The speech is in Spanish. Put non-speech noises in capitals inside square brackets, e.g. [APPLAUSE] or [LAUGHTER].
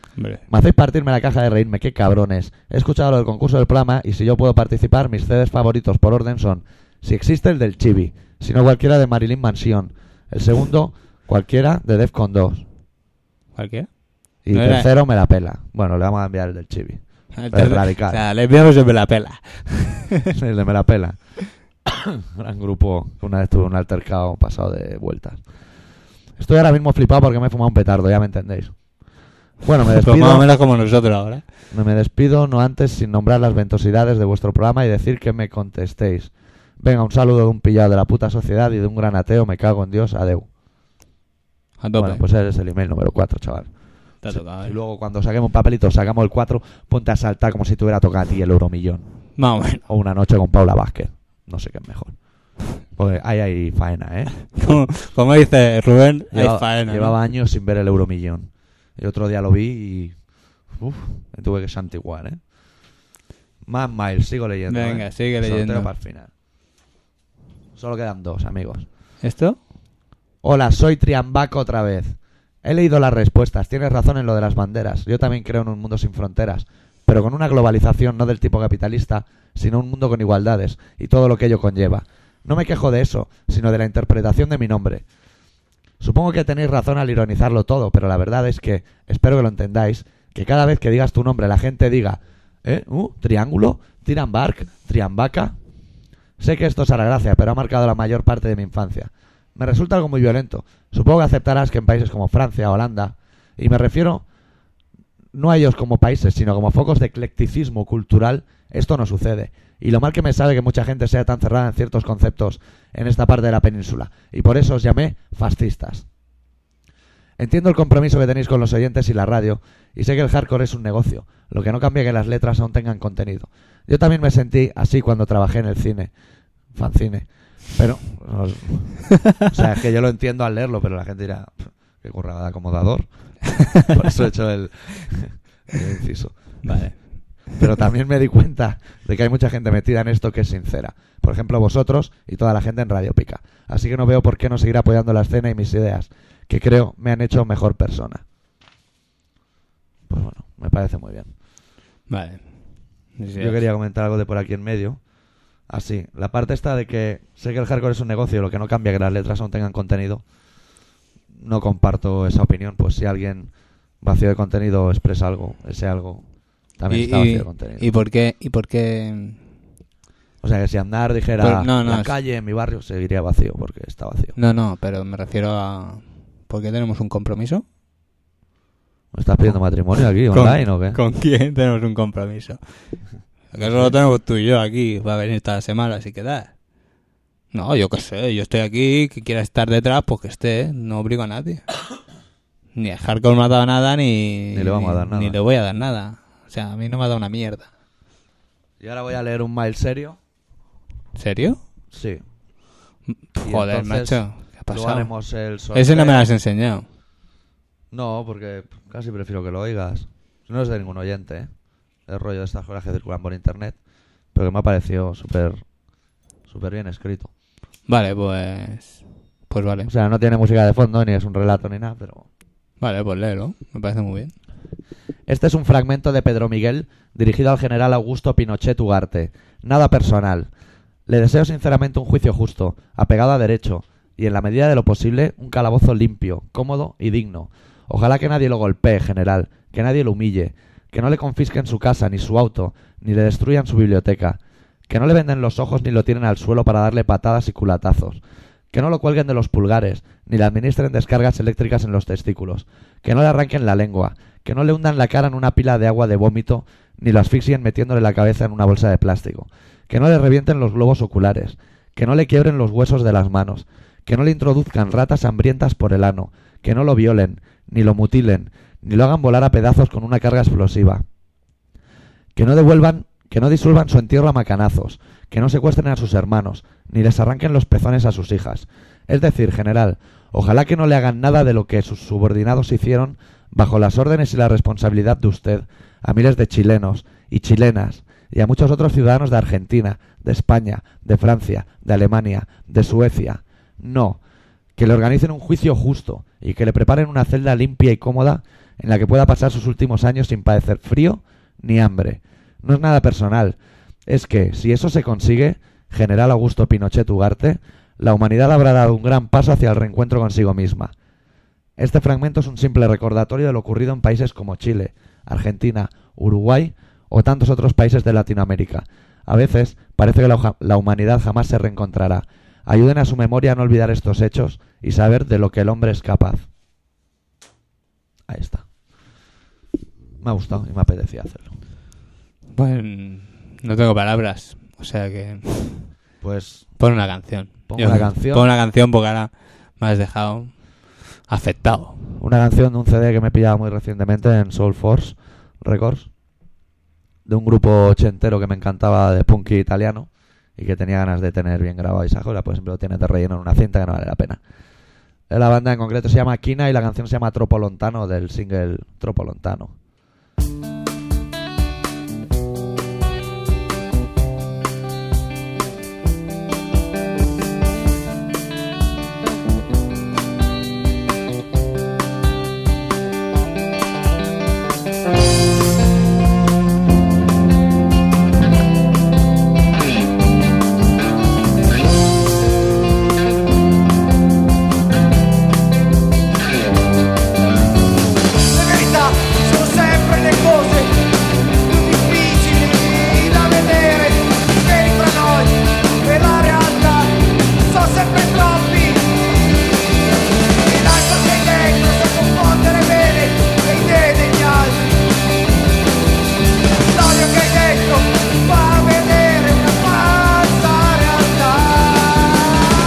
Hombre. Me hacéis partirme la caja de reírme, qué cabrones. He escuchado lo del concurso del programa y si yo puedo participar, mis CDs favoritos por orden son, si existe el del Chibi, si no cualquiera de Marilyn Mansion, el segundo, cualquiera de Defcon 2 ¿Cualquiera? y No el era- tercero me la pela. Bueno, le vamos a enviar el [LAUGHS] del Chibi. Ah, Entonces, radical. O sea, le enviamos siempre la pela. el de me la pela. [COUGHS] Gran grupo. Una vez tuve un altercado pasado de vueltas. Estoy ahora mismo flipado porque me he fumado un petardo, ya me entendéis. Bueno, me Pues más o despido. menos como nosotros ahora. No me despido, no antes, sin nombrar las ventosidades de vuestro programa y decir que me contestéis. Venga, un saludo de un pillado de la puta sociedad y de un gran ateo, me cago en Dios, adeu. A tope. Bueno, pues ese es el email número 4, chaval. Te ha tocado, Y eh. luego cuando saquemos papelito, sacamos el 4, ponte a saltar como si tuviera tocado a ti el euromillón. Más o menos. [LAUGHS] O una noche con Paula Vázquez. No sé qué es mejor. Porque ahí hay faena, ¿eh? Como, como dice Rubén, hay Llevaba- faena. ¿no? Llevaba años sin ver el euromillón. El otro día lo vi y... Uf, me tuve que santiguar, ¿eh? Más miles, sigo leyendo. Venga, ¿eh? sigue Sorteo leyendo. para el final. Solo quedan dos, amigos. ¿Esto? Hola, soy Triambaco otra vez. He leído las respuestas. Tienes razón en lo de las banderas. Yo también creo en un mundo sin fronteras, pero con una globalización no del tipo capitalista, sino un mundo con igualdades y todo lo que ello conlleva. No me quejo de eso, sino de la interpretación de mi nombre. Supongo que tenéis razón al ironizarlo todo, pero la verdad es que, espero que lo entendáis, que cada vez que digas tu nombre la gente diga ¿Eh? Uh, triángulo, tirambark, triambaca. Sé que esto os hará gracia, pero ha marcado la mayor parte de mi infancia. Me resulta algo muy violento. Supongo que aceptarás que en países como Francia, Holanda, y me refiero no a ellos como países, sino como focos de eclecticismo cultural, esto no sucede. Y lo mal que me sabe que mucha gente sea tan cerrada en ciertos conceptos en esta parte de la península. Y por eso os llamé fascistas. Entiendo el compromiso que tenéis con los oyentes y la radio, y sé que el hardcore es un negocio, lo que no cambia que las letras aún tengan contenido. Yo también me sentí así cuando trabajé en el cine, fancine. Pero, o sea, es que yo lo entiendo al leerlo, pero la gente dirá, "Pff, qué currada de acomodador. [LAUGHS] Por eso he hecho el, el inciso. Vale. Pero también me di cuenta de que hay mucha gente metida en esto que es sincera. Por ejemplo, vosotros y toda la gente en Radio Pica. Así que no veo por qué no seguir apoyando la escena y mis ideas, que creo me han hecho mejor persona. Pues bueno, me parece muy bien. Vale. Yo quería comentar algo de por aquí en medio. Así, la parte esta de que sé que el hardcore es un negocio, lo que no cambia que las letras aún tengan contenido. No comparto esa opinión, pues si alguien vacío de contenido expresa algo, ese algo también está vacío de contenido. y por qué? ¿Y por qué? o sea que si andar dijera Pero no, no, la es- calle en mi barrio seguiría vacío porque está vacío. No, no, pero me refiero a... ¿Por qué tenemos un compromiso? ¿Me estás pidiendo matrimonio aquí ¿Con- online o qué? ¿Con quién tenemos un compromiso? Acaso lo tenemos tú y yo aquí, va a venir toda la semana, así que da. No, yo qué sé, yo estoy aquí, que quiera estar detrás, pues que esté, no obligo a [COUGHS] nadie. Ni a Hardcore me ha dado nada, ni... Ni le vamos a dar nada. Ni le voy a dar nada. O sea, a mí no me ha dado una mierda. Y ahora voy a leer un mail serio. ¿Serio? Sí. Y Joder, entonces, macho, ¿qué ha Luego pasado? haremos ¿eh? el sorteo. Ese no me lo has enseñado. No, porque casi prefiero que lo oigas. No es de ningún oyente, ¿eh? El rollo de estas cosas que circulan por internet. Pero que me ha parecido súper súper bien escrito. Vale, pues... Pues vale. O sea, no tiene música de fondo, ni es un relato, ni nada, pero... Vale, pues léelo. Me parece muy bien. Este es un fragmento de Pedro Miguel dirigido al general Augusto Pinochet Ugarte. Nada personal. Le deseo sinceramente un juicio justo, apegado a derecho, y en la medida de lo posible un calabozo limpio, cómodo y digno. Ojalá que nadie lo golpee, general, que nadie lo humille, que no le confisquen su casa ni su auto, ni le destruyan su biblioteca, que no le venden los ojos ni lo tiren al suelo para darle patadas y culatazos, que no lo cuelguen de los pulgares, ni le administren descargas eléctricas en los testículos, que no le arranquen la lengua, que no le hundan la cara en una pila de agua de vómito, ni lo asfixien metiéndole la cabeza en una bolsa de plástico, que no le revienten los globos oculares, que no le quiebren los huesos de las manos, que no le introduzcan ratas hambrientas por el ano, que no lo violen, ni lo mutilen, ni lo hagan volar a pedazos con una carga explosiva, que no devuelvan, que no disuelvan su entierro a macanazos, que no secuestren a sus hermanos, ni les arranquen los pezones a sus hijas. Es decir, general, ojalá que no le hagan nada de lo que sus subordinados hicieron bajo las órdenes y la responsabilidad de usted a miles de chilenos y chilenas y a muchos otros ciudadanos de Argentina, de España, de Francia, de Alemania, de Suecia. No, que le organicen un juicio justo y que le preparen una celda limpia y cómoda en la que pueda pasar sus últimos años sin padecer frío ni hambre. No es nada personal. Es que, si eso se consigue, general Augusto Pinochet Ugarte, la humanidad habrá dado un gran paso hacia el reencuentro consigo misma. Este fragmento es un simple recordatorio de lo ocurrido en países como Chile, Argentina, Uruguay o tantos otros países de Latinoamérica. A veces parece que la, hoja- la humanidad jamás se reencontrará. Ayuden a su memoria a no olvidar estos hechos y saber de lo que el hombre es capaz. Ahí está. Me ha gustado y me apetecía hacerlo. Bueno, Pues, no tengo palabras. O sea que Pues pon una canción. Pongo una canción. Pon una canción porque ahora me has dejado afectado. una canción de un CD que me he pillado muy recientemente en Soul Force Records, de un grupo ochentero que me encantaba de punky italiano y que tenía ganas de tener bien grabado y esa cosa, pues siempre lo tienes de relleno en una cinta que no vale la pena. Eh, La banda en concreto se llama Kina y la canción se llama Tropo Lontano del single Tropo Lontano. Margarita, sono